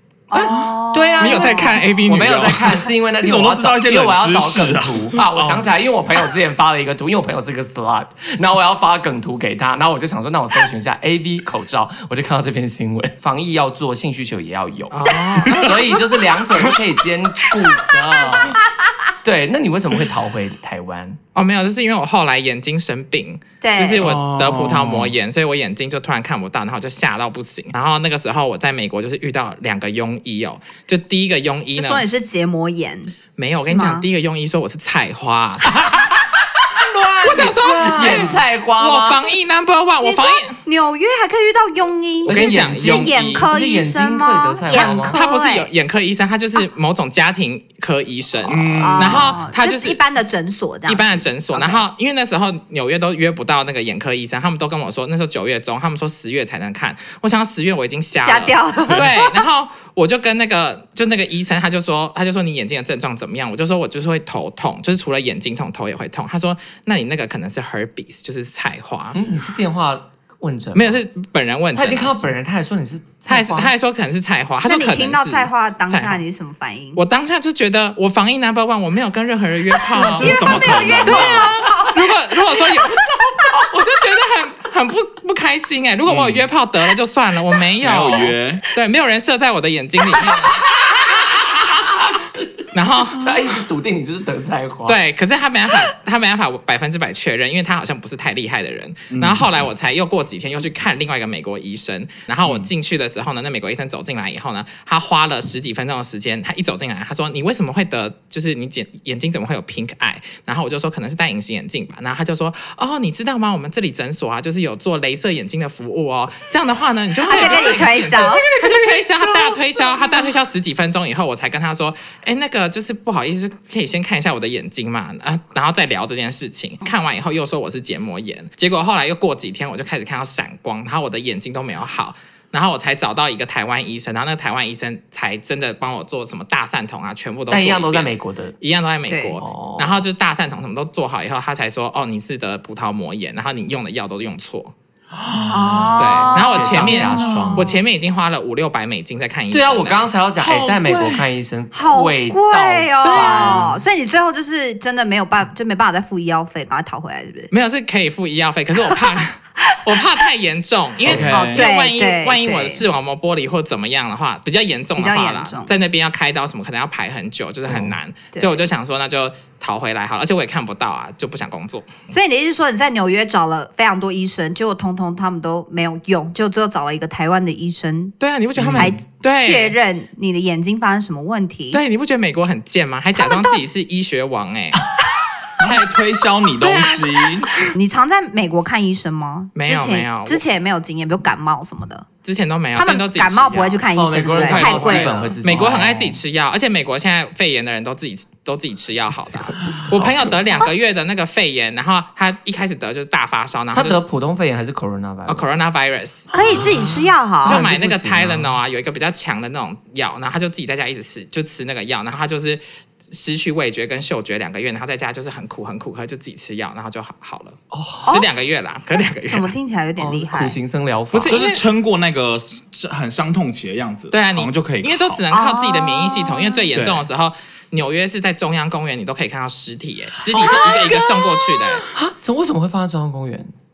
哦，对啊，你有在看 A B 女优？我没有在看，是因为那天你怎我么要都知道找，一些因为我要找冷知识啊梗图啊。我想起来，因为我朋友之前发了一个图，因为我朋友是个 slut，然后我要发梗图给他，然后我就想说，那我搜寻一下 AV 口罩，我就看到这篇新闻，防疫要做，性需求也要有， 所以就是两者是可以兼顾的。对，那你为什么会逃回台湾？哦，没有，就是因为我后来眼睛生病，对就是我得葡萄膜炎，所以我眼睛就突然看不到，然后我就吓到不行。然后那个时候我在美国就是遇到两个庸医哦，就第一个庸医就呢，说你是结膜炎，没有，我跟你是吗讲，第一个庸医说我是菜 花，我哎想说演菜花吗？我防疫 number one，我你说哦防疫。纽约还可以遇到庸医，我跟你讲，是庸医眼科医生吗不是？眼眼睛会得菜花吗科他不是有欸眼科医生，他就是某种家庭科医生，哦然后他就是一般的诊所这样，一般的诊所。然后因为那时候纽约都约不到那个眼科医生，他们都跟我说那时候九月中，他们说十月才能看。我想十月我已经瞎了吓掉了。对，然后我就跟那个就那个医生，他就说他就说你眼睛的症状怎么样？我就说我就是会头痛，就是除了眼睛痛，头也会痛。他说那你那个可能是 herpes，就是菜花，嗯，你是电话问诊吗，没有是本人问诊。他已经看到本人，他还说你是菜他还是花，他还说可能是菜花，他那说你可能听到是菜花当菜花下你是什么反应？我当下就觉得我防疫 number one，我没有跟任何人约 炮、啊，这怎么可能？对啊，如果如果说有，我就觉得很很不不开心哎、如果我有约炮得了就算了，我没有，没有约，对，没有人射在我的眼睛里面。 然后他一直笃定你就是得菜花。，对，可是他没办法， 他没办法百分之百确认，因为他好像不是太厉害的人。然后后来我才又过几天又去看另外一个美国医生，然后我进去的时候呢，那美国医生走进来以后呢，他花了十几分钟的时间，他一走进来，他说你为什么会得，就是你眼眼睛怎么会有 pink eye？然后我就说可能是戴隐形眼镜吧，然后他就说哦，你知道吗？我们这里诊所啊，就是有做镭射眼睛的服务哦，这样的话呢，你就他在不用跟你戴推眼镜销，他就推销，他大推销，他大推销十几分钟以后，我才跟他说，哎，那个就是不好意思，可以先看一下我的眼睛嘛，啊，然后再聊这件事情。看完以后又说我是结膜炎，结果后来又过几天，我就开始看到闪光，然后我的眼睛都没有好。然后我才找到一个台湾医生，然后那个台湾医生才真的帮我做什么大散瞳啊，全部都但一做样都在遍美国的。一样都在美对国哦，然后就大散瞳什么都做好以后，他才说哦你是得葡萄膜炎，然后你用的药都用错，哦，对，然后我雪前上面加霜我前面已经花了五六百美金在看医生对了。啊，我刚刚才要讲，好哎、贵在美国看医生好贵贵到哦，啊爆，所以你最后就是真的没有办，就没办法再付医药费，赶快逃回来，是不是？没有是可以付医药费，可是我 怕我怕太严重，因为 OK 哦，因为因为对，万一对万一我对视网膜剥离或怎么样的话，比较严重的比话较啦严重，在那边要开刀什么，可能要排很久，就是很难。对所以我就想说，那就逃回来好了，而且我也看不到啊，就不想工作。所以你的意思是说你在纽约找了非常多医生，结果通通他们都没有用，就最后找了一个台湾的医生对啊，你不觉得他们才很对确认你的眼睛发生什么问题？对，你不觉得美国很贱吗？还假装自己是医学王哎、太推销你东西，你常在美国看医生吗？没有之前没有之前也没有经验，比如感冒什么的，之前都没有，他之前都们自己吃感冒不会药去看医哦生，美对不国人对？看太医贵生了会。自己美国很爱自己吃药，而且美国现在肺炎的人都自己都自己吃药好 的啊、我朋友得两个月的那个肺炎，然后他一开始得就是大发烧，然他后就得啊普通肺炎还是 corona 吧、哦 coronavirus，可以自己吃药就好，买那个这不行啊 Tylenol 啊，有一个比较强的那种药，然后他就自己在家一直吃，就吃那个药，然后他就是失去味觉跟嗅觉两个月，然后在家就是很苦很苦，他就自己吃药，然后就好好了。哦，是两个月啦，可两个 月。怎么听起来有点厉害哦苦？行僧疗法，不是就是撑过那个很伤痛期的样子，对啊，好你像就可以好，因为都只能靠自己的免疫系统，因为最严重的时候，纽约是在中央公园，你都可以看到尸体、哎，尸体是一个一个送过去的、哎啊，这为什么会放在中央公园？